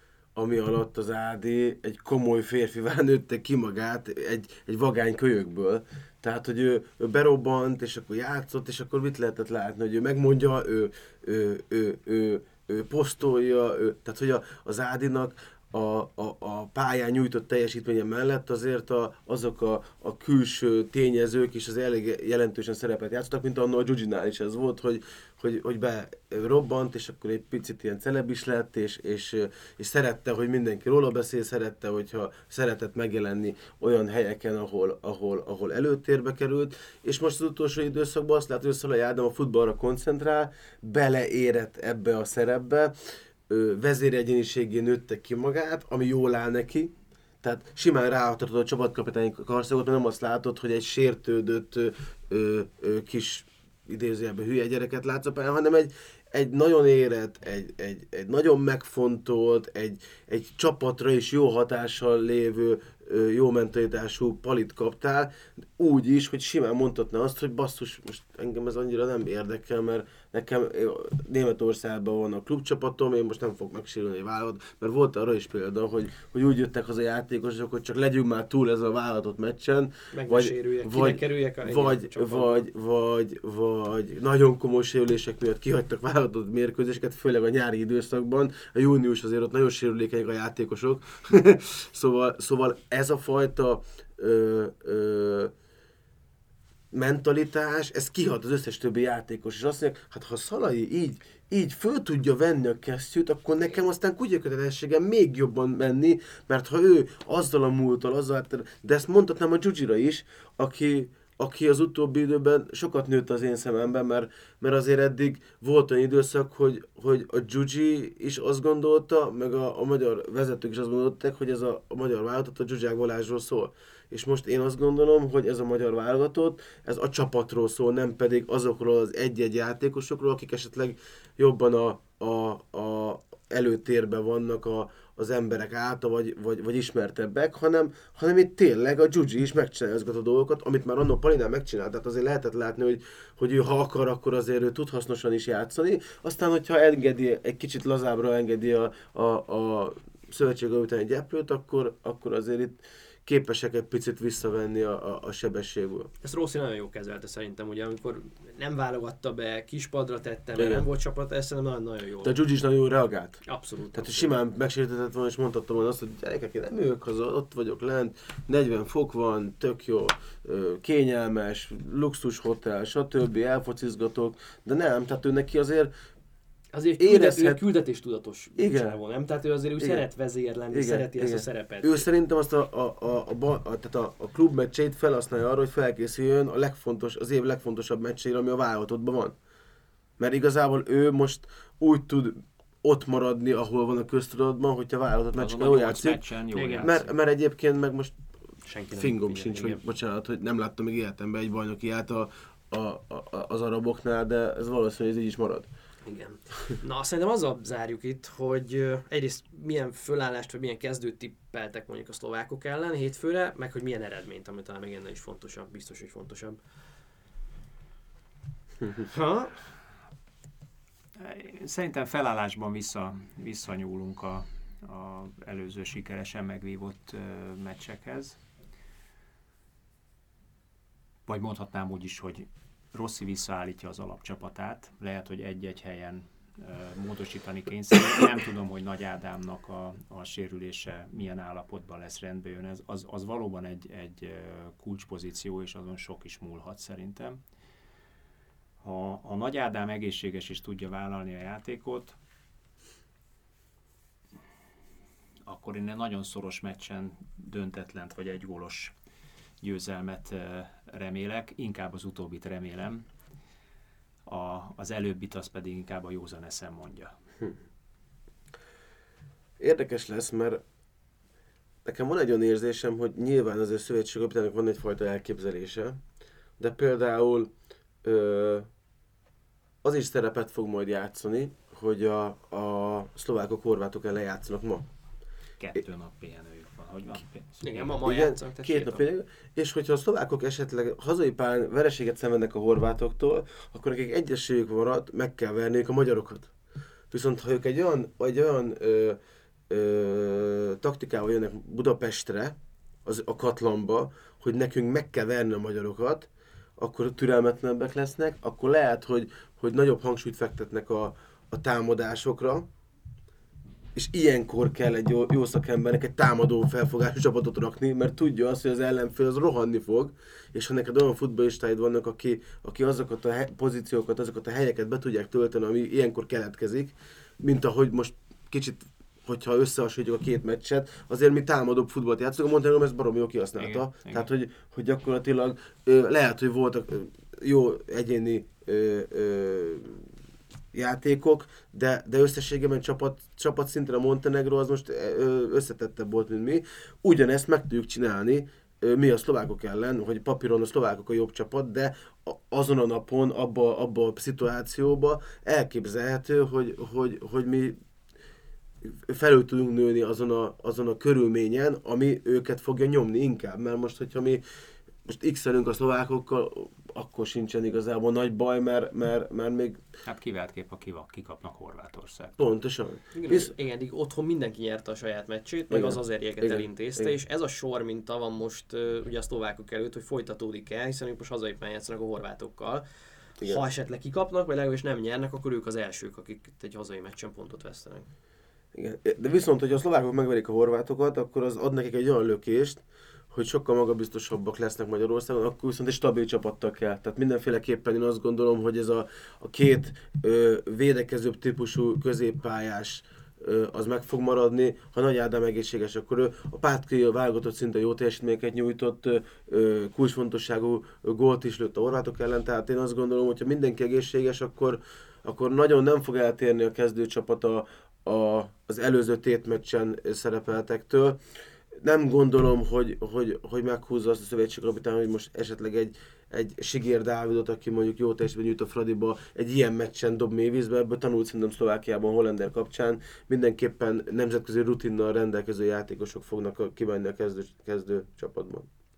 ami alatt az Ádi egy komoly férfivá nőtte ki magát egy, egy vagány kölyökből. Tehát, hogy ő, ő berobbant, és akkor játszott, és akkor mit lehetett látni, hogy ő megmondja, ő, ő, ő, ő, ő posztolja, ő, tehát, hogy a, az Ádinak a, a, a pályán nyújtott teljesítménye mellett azért a, azok a, a külső tényezők is az elég jelentősen szerepet játszottak, mint annól a Gyugginál is ez volt, hogy, hogy, hogy be robbant, és akkor egy picit ilyen celeb is lett, és, és, és szerette, hogy mindenki róla beszél, szerette, hogyha szeretett megjelenni olyan helyeken, ahol, ahol, ahol előtérbe került, és most az utolsó időszakban azt látod, hogy Szalai Ádám a futballra koncentrál, beleérett ebbe a szerepbe, vezéregyéniségé nőtte ki magát, ami jól áll neki, tehát simán ráadhatod a csapatkapitányi karszagot, mert nem azt látod, hogy egy sértődött ö, ö, kis idézőjelben hülye gyereket látsz a pályán, hanem egy, egy nagyon érett, egy, egy, egy nagyon megfontolt, egy, egy csapatra is jó hatással lévő, jó mentalitású palit kaptál, úgy is, hogy simán mondhatná azt, hogy basszus, most engem ez annyira nem érdekel, mert nekem Németországban van a klubcsapatom, én most nem fogok megsérülni egy vállalat, mert volt arra is példa, hogy, hogy úgy jöttek az a játékosok, hogy csak legyünk már túl ez a vállalatot meccsen, Meg vagy, vagy, a vagy, vagy, vagy, vagy, nagyon komoly sérülések miatt kihagytak vállalatot mérkőzéseket, főleg a nyári időszakban, a június azért ott nagyon sérülékenyek a játékosok, szóval, szóval ez a fajta ö, ö, mentalitás, ez kihat az összes többi játékos, és azt mondják, hát ha Szalai így, így föl tudja venni a kesztyűt, akkor nekem aztán kutyakötelességem még jobban menni, mert ha ő azzal a múltal, azzal, de ezt mondhatnám a Gyugyira is, aki, aki az utóbbi időben sokat nőtt az én szememben, mert, mert azért eddig volt olyan időszak, hogy, hogy a Gyugyi is azt gondolta, meg a, a magyar vezetők is azt gondolták, hogy ez a, a magyar vállalatot a Gyugyák Balázsról szól és most én azt gondolom, hogy ez a magyar válogatott, ez a csapatról szól, nem pedig azokról az egy-egy játékosokról, akik esetleg jobban a, a, a előtérben vannak a, az emberek által, vagy, vagy, vagy ismertebbek, hanem, hanem itt tényleg a Gyugyi is megcsinálja ezeket a dolgokat, amit már annó Palinál megcsinált, tehát azért lehetett látni, hogy, hogy ő ha akar, akkor azért ő tud hasznosan is játszani, aztán hogyha engedi, egy kicsit lazábbra engedi a, a, a szövetség után egy akkor, akkor azért itt képesek egy picit visszavenni a, a, a sebességből. Ezt Rossi nagyon jó kezelte szerintem, ugye, amikor nem válogatta be, kispadra tette, mert nem volt csapat, ez szerintem nagyon, nagyon jó. De Gyugyi is nagyon jól reagált. Abszolút. Tehát abszolút. simán megsértetett volna, és mondhatta volna azt, hogy gyerekek, én nem jövök haza, ott vagyok lent, 40 fok van, tök jó, kényelmes, luxus hotel, stb. elfocizgatok, de nem, tehát ő neki azért Azért érezhet... küldetés tudatos Igen. nem? Tehát ő azért ő Igen. szeret vezér lenni, Igen. szereti Igen. ezt a szerepet. Ő szerintem azt a, a, a, a, a, tehát a, a klub meccseit felhasználja arra, hogy felkészüljön a legfontos, az év legfontosabb meccsére, ami a válogatottban van. Mert igazából ő most úgy tud ott maradni, ahol van a köztudatban, hogyha válogatott meccsen jól játszik. Meccsen, jól játszik. Mert, mert egyébként meg most Senki fingom igen, sincs, igen. hogy bocsánat, hogy nem láttam még életemben egy bajnoki át a, a, a, az araboknál, de ez valószínűleg ez így is marad. Igen. Na, szerintem azzal zárjuk itt, hogy egyrészt milyen fölállást, vagy milyen kezdőt tippeltek mondjuk a szlovákok ellen hétfőre, meg hogy milyen eredményt, ami talán még ennél is fontosabb, biztos, hogy fontosabb. Ha? Szerintem felállásban vissza, visszanyúlunk a, a előző sikeresen megvívott meccsekhez. Vagy mondhatnám úgy is, hogy Rossi visszaállítja az alapcsapatát, lehet, hogy egy-egy helyen módosítani kényszerül. Nem tudom, hogy Nagy Ádámnak a, a sérülése milyen állapotban lesz rendbe jön. Ez, az, az valóban egy, egy kulcspozíció, és azon sok is múlhat szerintem. Ha, ha Nagy Ádám egészséges is tudja vállalni a játékot, akkor én nagyon szoros meccsen döntetlent vagy egy gólos győzelmet remélek, inkább az utóbbit remélem, a, az előbbit az pedig inkább a józan eszem mondja. Hm. Érdekes lesz, mert nekem van egy olyan érzésem, hogy nyilván az szövetségkapitának van egyfajta elképzelése, de például ö, az is szerepet fog majd játszani, hogy a, a szlovákok, horvátok ellen játszanak ma. Kettő nap pihenőjük van, hogy van? Igen, ma, ma Igen, játszak, két nap pihenő. És hogyha a szlovákok esetleg hazai pályán vereséget szenvednek a horvátoktól, akkor nekik egyességük maradt, meg kell verniük a magyarokat. Viszont ha ők egy olyan, egy olyan ö, ö, taktikával jönnek Budapestre, az, a katlamba, hogy nekünk meg kell verni a magyarokat, akkor türelmetlenebbek lesznek, akkor lehet, hogy, hogy nagyobb hangsúlyt fektetnek a, a támadásokra, és ilyenkor kell egy jó, jó szakembernek egy támadó felfogású csapatot rakni, mert tudja azt, hogy az ellenfél az rohanni fog, és ha neked olyan futballistáid vannak, aki, aki azokat a he- pozíciókat, azokat a helyeket be tudják tölteni, ami ilyenkor keletkezik, mint ahogy most kicsit hogyha összehasonlítjuk a két meccset, azért mi támadóbb futballt játszunk, a Montenegro ezt baromi jól kihasználta. Igen, Tehát, igen. hogy, hogy gyakorlatilag ö, lehet, hogy voltak ö, jó egyéni ö, ö, játékok, de, de összességében csapat, csapat szinten a Montenegro az most összetettebb volt, mint mi. Ugyanezt meg tudjuk csinálni, mi a szlovákok ellen, hogy papíron a szlovákok a jobb csapat, de azon a napon, abba, abba a szituációba elképzelhető, hogy, hogy, hogy mi felül tudunk nőni azon a, azon a körülményen, ami őket fogja nyomni inkább, mert most, hogyha mi most x a szlovákokkal, akkor sincsen igazából nagy baj, mert, mert, mert még Hát kivált kép, a kiva, kikapnak Horvátország. pontosan. Igen, Visz, igen, eddig otthon mindenki nyerte a saját meccsét, meg Igen. az az erjeket Igen. elintézte, Igen. és ez a sor minta van most ugye a szlovákok előtt, hogy folytatódik el, hiszen ők most hazai játszanak a horvátokkal. Igen. Ha esetleg kikapnak, vagy legalábbis nem nyernek, akkor ők az elsők, akik egy hazai meccsen pontot vesztenek. Igen. De viszont, hogyha a szlovákok megverik a horvátokat, akkor az ad nekik egy olyan lökést, hogy sokkal magabiztosabbak lesznek Magyarországon, akkor viszont egy stabil csapattal kell. Tehát mindenféleképpen én azt gondolom, hogy ez a, a két ö, védekezőbb típusú középpályás ö, az meg fog maradni. Ha Nagy Ádám egészséges, akkor ő a Pátkai a válogatott szinte jó teljesítményeket nyújtott, ö, kulcsfontosságú gólt is lőtt a horvátok ellen, tehát én azt gondolom, hogy ha mindenki egészséges, akkor, akkor nagyon nem fog eltérni a kezdőcsapat a, a, az előző tétmeccsen szerepeltektől. Nem gondolom, hogy, hogy, hogy meghúzza azt a szövetségkapitány, hogy most esetleg egy, egy Sigér Dávidot, aki mondjuk jó teljesítmény nyújt a Fradiba, egy ilyen meccsen dob mély vízbe, ebből tanult szerintem Szlovákiában, Hollander kapcsán. Mindenképpen nemzetközi rutinnal rendelkező játékosok fognak kimenni a kezdő, kezdő csapatban.